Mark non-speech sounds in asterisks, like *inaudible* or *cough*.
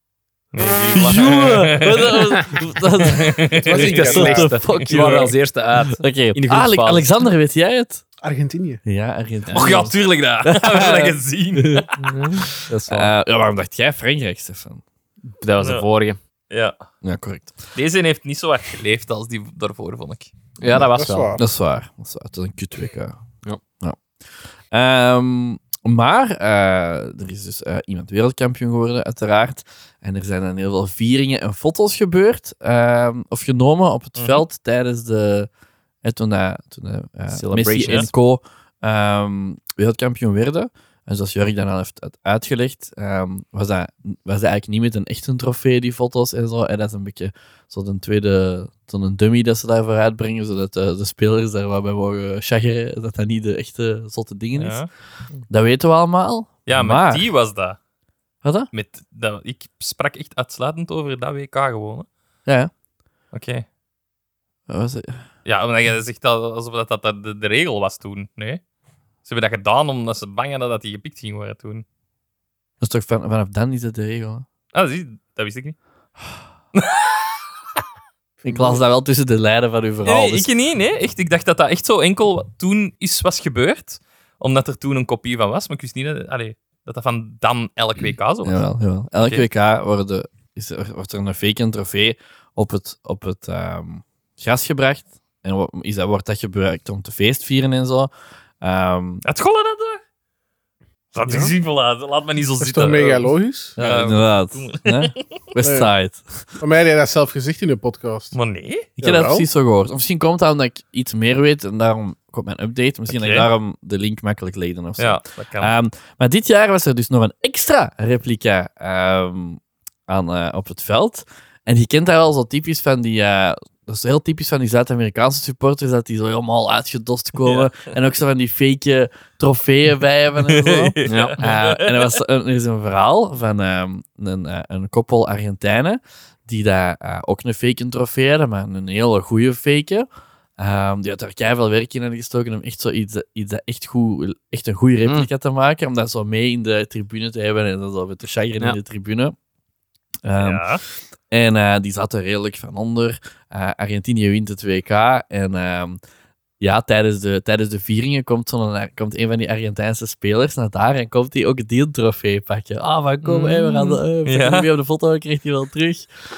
Nee, die was- *laughs* Jongen, wat- wat- wat- Het was in Dat is Qatar. slecht. Slechtste. the fuck, Die waren joh. als eerste uit. Oké, In de Ale- groepsfase. Alexander, weet jij het? Argentinië. Ja, Argentinië. Och ja, tuurlijk dat. *laughs* We hebben dat gezien. Dat is wel- ja, waarom dacht jij Frankrijk, Stefan? Ah, Dat was Ja. de vorige. *laughs* Ja. Ja, correct. Deze heeft niet zo hard geleefd als die daarvoor, vond ik. Ja, dat was is wel. waar. Dat is waar. Dat is waar. Het is een kut WK. Ja. ja. Ehm, maar eh, er is dus eh, iemand wereldkampioen geworden, uiteraard. En er zijn dan heel veel vieringen en foto's gebeurd. ehm, of genomen op het Mhm. veld tijdens de... eh, toen eh, toen eh, eh, Celebration, Messi en hè? Co. ehm, wereldkampioen werden. En zoals Jurk dan al heeft uit- uitgelegd, ehm, was, dat, was dat eigenlijk niet met een echte trofee, die foto's en zo. En dat is een beetje zo'n tweede, zo'n dummy dat ze daarvoor uitbrengen, zodat eh, de spelers daar wat bij mogen chaggeren, dat dat niet de echte zotte dingen is. Ja, Dat weten we allemaal. ja maar, Maar- die was dat. Wat dan? Met dat. Ik sprak echt uitsluitend over dat WK gewoon. hè. Ja, ja. Oké. Wat was het? Ja, omdat je zegt dat alsof dat, dat de, de regel was toen. Nee. Ze hebben dat gedaan omdat ze bang hadden dat die gepikt ging worden toen. Dat is toch van, vanaf dan is dat de regel. hè? Ah, zie, dat wist ik niet. Ik las dat wel tussen de lijnen van uw verhaal. Nee, dus- ik niet. Nee. Echt, ik dacht dat dat echt zo enkel wat toen is was gebeurd. Omdat er toen een kopie van was. Maar ik wist niet dat allee, dat, dat van dan elk WK zo was. Jawel, jawel. Elke WK worden, is er, wordt er een fake en trofee op het, op het ehm, gras gebracht. En wo- is dat, wordt dat gebruikt om te feestvieren en zo. Ehm, Het gollen dat door. Dat Ja. is simpel laat. Laat me niet zo Dat is zitten. toch mega Eh, logisch? ja, Ja, inderdaad. toen- Ja? Westside. Maar mij had je dat zelf gezegd in de podcast. Maar nee. Ik heb dat Jawel. precies zo gehoord. Of misschien komt dat omdat ik iets meer weet en daarom komt mijn update. Misschien dat Oké. ik daarom de link makkelijk legde of zo. Ja, dat kan. Ehm, maar dit jaar was er dus nog een extra replica ehm, aan, eh, op het veld. En je kent daar wel zo typisch van die... eh, dat is heel typisch van die Zuid-Amerikaanse supporters, dat die zo helemaal uitgedost komen. En ook zo van die fake eh, trofeeën bij hebben en zo. Ja. Eh, en er, was, er is een verhaal van ehm, een, eh, een koppel Argentijnen die daar eh, ook een fake trofee hadden, maar een hele goede fake. Ehm, die had daar keihard werk in hadden gestoken om echt zoiets iets dat echt, goed, echt een goede replica te maken. Om dat zo mee in de tribune te hebben en dan zo met de chagrin Ja. in de tribune. Ehm, Ja. en eh, die zat er redelijk van onder. Eh, Argentinië wint het WK. En ehm, ja, tijdens de, tijdens de vieringen komt, zo'n, eh, komt een van die Argentijnse spelers naar daar en komt die ook die trofee pakken. Ah, maar kom, hé, we gaan de, eh, we Mm. Ja. zetten hem weer op de foto, ik kreeg die wel terug.